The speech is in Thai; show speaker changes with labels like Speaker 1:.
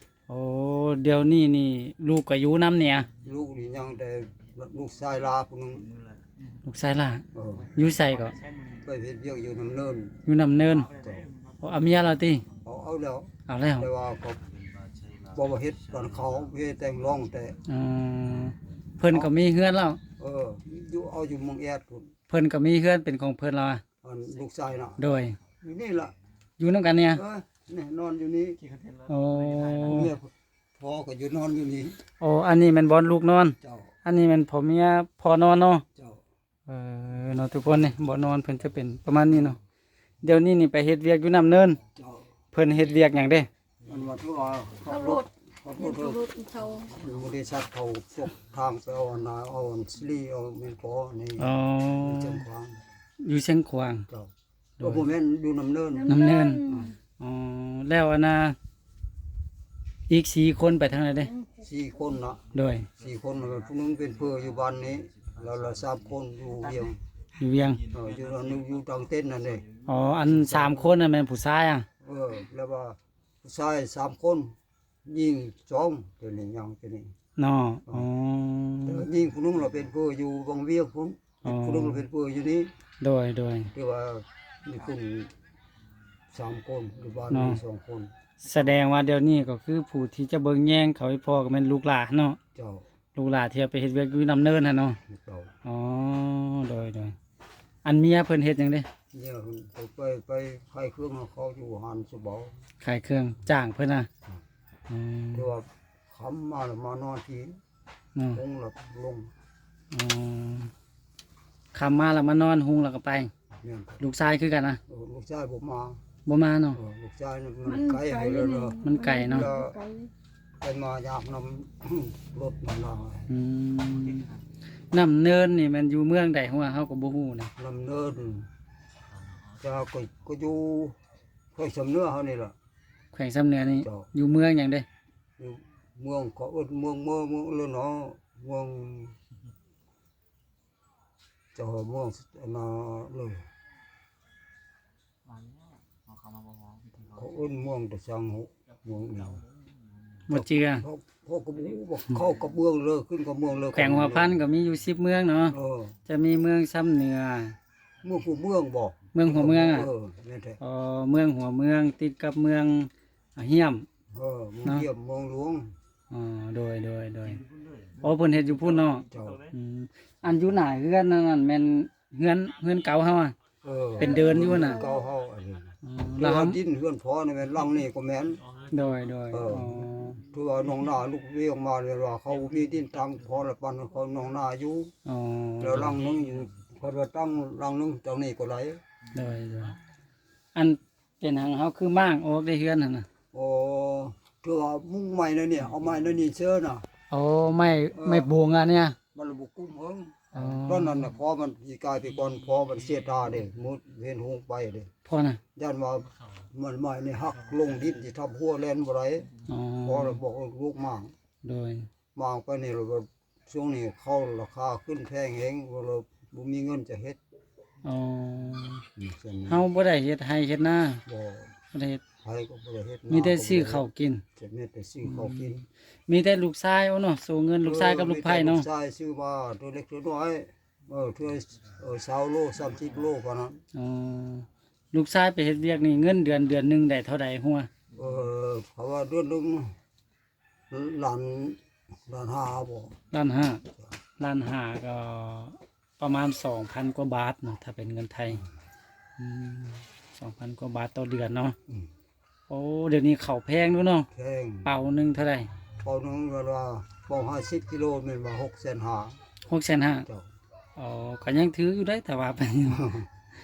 Speaker 1: โอ้เดี๋ยวนี้นี่ลูกก็อยู่น้ำเนี่ย
Speaker 2: ลูกนี่ยังแต่ลูกชายลาคนนึง
Speaker 1: ลูกชายล่ะ
Speaker 2: เออ
Speaker 1: อยู่ใส่ก็
Speaker 2: ไปเฮ็ดเวียกอยู่น้ำเนิน
Speaker 1: อยู่น้ำเนิน
Speaker 2: เจ้า
Speaker 1: โอ้ เอาเมียเราติ
Speaker 2: เอาเอาแล้ว
Speaker 1: เอาแล้ว
Speaker 2: แต่ว่าก็บ่ว่าเฮ็ดตอนเขาเฮ็ดแต่งร้องแต่
Speaker 1: เออเพิ่นก็มีเฮือนแล้ว
Speaker 2: เเอออยู่เอาอยู่เมืองแอดพุ่น
Speaker 1: เพิ่นก็มีเฮือนเป็นของเพิ่นแล้วอะ
Speaker 2: อันลูกชายน่ะ
Speaker 1: โดย
Speaker 2: อยู่นี่ล่ะ
Speaker 1: อยู่นํกันเนี่ย
Speaker 2: เออนี่นอนอยู่นี่
Speaker 1: โอ้
Speaker 2: เมียพ่อก็อยู่นอนอยู่นี่
Speaker 1: โอ้อันนี้แมันบอลลูกนอน
Speaker 2: เจ้า
Speaker 1: อันนี้แมันพ่อเมียพ่อนอนเนาะ
Speaker 2: เจ้า
Speaker 1: เออเนาะทุกคนนี่บ่นอนเพิ่นจะเป็นประมาณนี้เนาะ เดี๋ยวนี้นี่ไปเฮ็ดเวียกอยู่น้ำเนิน
Speaker 2: เจ้า
Speaker 1: เพิ่นเฮ็ดเวียกหยังเด้
Speaker 2: มันว่าที่ว่าขั
Speaker 3: เขา
Speaker 2: บ
Speaker 3: ร
Speaker 2: ร
Speaker 3: ถ
Speaker 2: ถขับร
Speaker 3: เห็น
Speaker 2: ถ
Speaker 3: เขารถเขา
Speaker 2: อยู่บริษัทเขาพวกทางไปเอาอันนาเอาอันสลีเอาเมนกอนี่
Speaker 1: อ๋อ
Speaker 2: จังหวัง
Speaker 1: อยู่เชียงขวาง
Speaker 2: เจ้าตัวผมแม่นอยู่น้ำเนิน
Speaker 1: น้ำเนินอ๋อแล้วอันน่ะอีกสี่คนไปทางไหนเด้
Speaker 2: สี่คนนะ
Speaker 1: โดย
Speaker 2: สี่คนน่ะผู้หนึงเป็นเพื่ออยู่บ้านนี้แล้วละสามคนอยู่เวียง
Speaker 1: อยู่เวียง
Speaker 2: เอออยู่อันหนึงอยู่ตังเต้นนั่นเอง
Speaker 1: อ๋อ อันสามคนน่ะแม่นผู้ชายอะ
Speaker 2: เออ แล้วว่าผู้ชายสามคนยิงสองตัวนี้ยังตัวนี้
Speaker 1: เนาะอ๋อ
Speaker 2: แต่ยิงผู้หนึงเราเป็นเพื่ออยู่วังเวียงพุ่น
Speaker 1: อ๋อ
Speaker 2: ผู้หนึงเราเป็นเพื่ออยู่นี่
Speaker 1: โดยโดย
Speaker 2: ที่ว่ามีคนสามคนอยู่บ้าน
Speaker 1: เนาะ
Speaker 2: มีสองคน
Speaker 1: แสดงว่าเดี๋ยวนี้ก็คือผู้ที่จะเบิ่งแย่งเขาให้พ่อก็แม่นลูกหลานเนาะ
Speaker 2: เจ้า
Speaker 1: ลูกหลานที่เอาไปเฮ็ดเวียกอยู่น้ำเนินหั่นเนาะ
Speaker 2: เจ้า
Speaker 1: อ๋อโดยโดยอันเมียเพิ่นเฮ็ดหยังเด้
Speaker 2: เนี่ยเขาไปไปขายเครื่องให้เขาอยู่หันสบอ
Speaker 1: ขายเครื่องจ้างเพิ่นน่ะอืม
Speaker 2: ที่ว่าคำมาแล้วมานอนที่
Speaker 1: เนาะ
Speaker 2: ลงหลับลง
Speaker 1: อ๋อคำมาแล้วมานอนหุงแล้วก็ไป
Speaker 2: เนี่ย
Speaker 1: ลูกชายคือกันนะ
Speaker 2: เออลูกชายผมมา
Speaker 1: บ่มาเนาะ
Speaker 2: เออลูกชายนี่
Speaker 3: มั
Speaker 2: มัน
Speaker 3: น
Speaker 2: ไกล
Speaker 3: ไกล
Speaker 2: ให้เลยเนอะ
Speaker 1: มันไกลเนาะ
Speaker 2: แล้ว
Speaker 3: ไกล
Speaker 2: ไปมายากนำรถมันมา
Speaker 1: อืมน้ำเนินนี่มันอยู่เมืองใดหัวเฮาก็บ่ฮู้นะ
Speaker 2: นำเนินจะก็ก็อยู่ค่อยสำเนื้อเขานี่แหละ
Speaker 1: แขวงสำเหนือนี่
Speaker 2: เจ้า
Speaker 1: อยู่เมืองหยังเด้
Speaker 2: อยู่เมืองก็เอิ้นเมืองเมืองเมืองเลยเนาะเมืองเจ้าเมืองอันนาเลยเขาเอิ้นเมืองแต่สังหุเมืองหนาว
Speaker 1: บ่เจือ
Speaker 2: เขาเขาก็บอกบอกเข้ากับเมืองเลยขึ้นกับเมืองเลย
Speaker 1: แขวงหัวพันก็มีอยู่10เมืองเนาะ
Speaker 2: เออ
Speaker 1: จะมีเมืองซ้ำเหนือ
Speaker 2: เมืองผู้เมืองบอก
Speaker 1: เมืองหัวเมืองอะ
Speaker 2: เออนี่แท้
Speaker 1: เอ่อเมืองหัวเมืองติดกับเมืองเฮียม
Speaker 2: เออเมืองเยี่ยมเมืองหลวง
Speaker 1: อ๋อโดยโดยโดยโอ้เพิ่นเฮ็ดอยู่พุ่นเนาะ
Speaker 2: เจ้า
Speaker 1: อืมอันอยู่หน้าเฮือนนั่นนั่นแม่นเฮือนเฮือนเก่าเฮาอะ
Speaker 2: เออ
Speaker 1: เป็นเดินอยู่น่ะ
Speaker 2: เก่าเฮาอันนี้
Speaker 1: อ๋อ
Speaker 2: แล้
Speaker 1: แล้ววเฮา
Speaker 2: ดินเฮือนพอนี่แม่นหลังนี่ก็แม่น
Speaker 1: โดยโดย
Speaker 2: เอ
Speaker 1: อ๋
Speaker 2: อ
Speaker 1: อ
Speaker 2: คือว่าน้องหน้าลูกเวียงมาเลยว่าเขามีดินตังพอละปันเขาน้องหน้าอยู่
Speaker 1: อ๋อ
Speaker 2: แล้วหลังนึงอยู่เขาว่าตั้งหลังนึงตรงนี้ก็ไหล
Speaker 1: โดยโดยอันเป็นหังเฮาคือม่างออกได้เฮือนนั่นน่ะ
Speaker 2: โอ้คือว่ามุ้งใหม่นั่นเนี่ยเอาใหม่นั่นนี่เชื่อน่ะ
Speaker 1: โอ้ไม่ไม่บวงอันเนี่ย
Speaker 2: มันระบุกุ้มเอิง
Speaker 1: อ๋อ
Speaker 2: ตอนนั้นน่ะพอมันสิกลายไปก่อนพอมันเสียตาเด้มุดเห็นหงไปเด้
Speaker 1: พอน่ะ
Speaker 2: ย่านว่ามันใหม่นี่หักลงดินสิทับหัวแล่นบ่ได้
Speaker 1: อ๋อ
Speaker 2: พอเราบอกว่าลูกมาง
Speaker 1: โดย
Speaker 2: มางไปนี่เราก็ช่วงนี้เข้าราคาขึ้นแพงเองว่าเราบ่มีเงินจะเฮ็ด
Speaker 1: อ๋อ
Speaker 2: เส้นนี้
Speaker 1: เฮาบ่ได้เฮ็ดให้เฮ็ดนา
Speaker 2: บ่
Speaker 1: บ่ได้เฮ็ด
Speaker 2: ใครก็บ่ได้เฮ็ด
Speaker 1: มีแต่ซื้อข้าวกิน
Speaker 2: จะมีแต่ซื้อข้าวกิน
Speaker 1: มีแต่ลูกชายเอาเนาะส่งเงินลูกชายกับลูกไผ่เนาะ
Speaker 2: ลูกชายซื้อมาตัวเล็กตัวน้อยเออตัวเออ20โล30โลพอนั้น
Speaker 1: อ๋อลูกชายไปเฮ็ดเวียกนี่เงินเดือนเดือนหนึงได้เท่าใดหัว
Speaker 2: เออเขาว่าเดือนหนึงล้านล้านห้าบ่
Speaker 1: ล้านห้าล้านห้าก็ประมาณสองพันกว่าบาทเนาะถ้าเป็นเงินไทยสองพันกว่าบาทต่อเดือนเนาะ
Speaker 2: อืม
Speaker 1: โอ้เดี๋ยวนี้เขาวแพงด้วยเนาะ
Speaker 2: แพง
Speaker 1: เป่าหนึ่งเท่าไหร่
Speaker 2: เปาหนึงเวลาเปา50กิโลแม่นว่า6แสนห้า
Speaker 1: หกแสนห้า
Speaker 2: เจ้า
Speaker 1: อ๋อก็ยังถืออยู่ได้แต่ว่าไป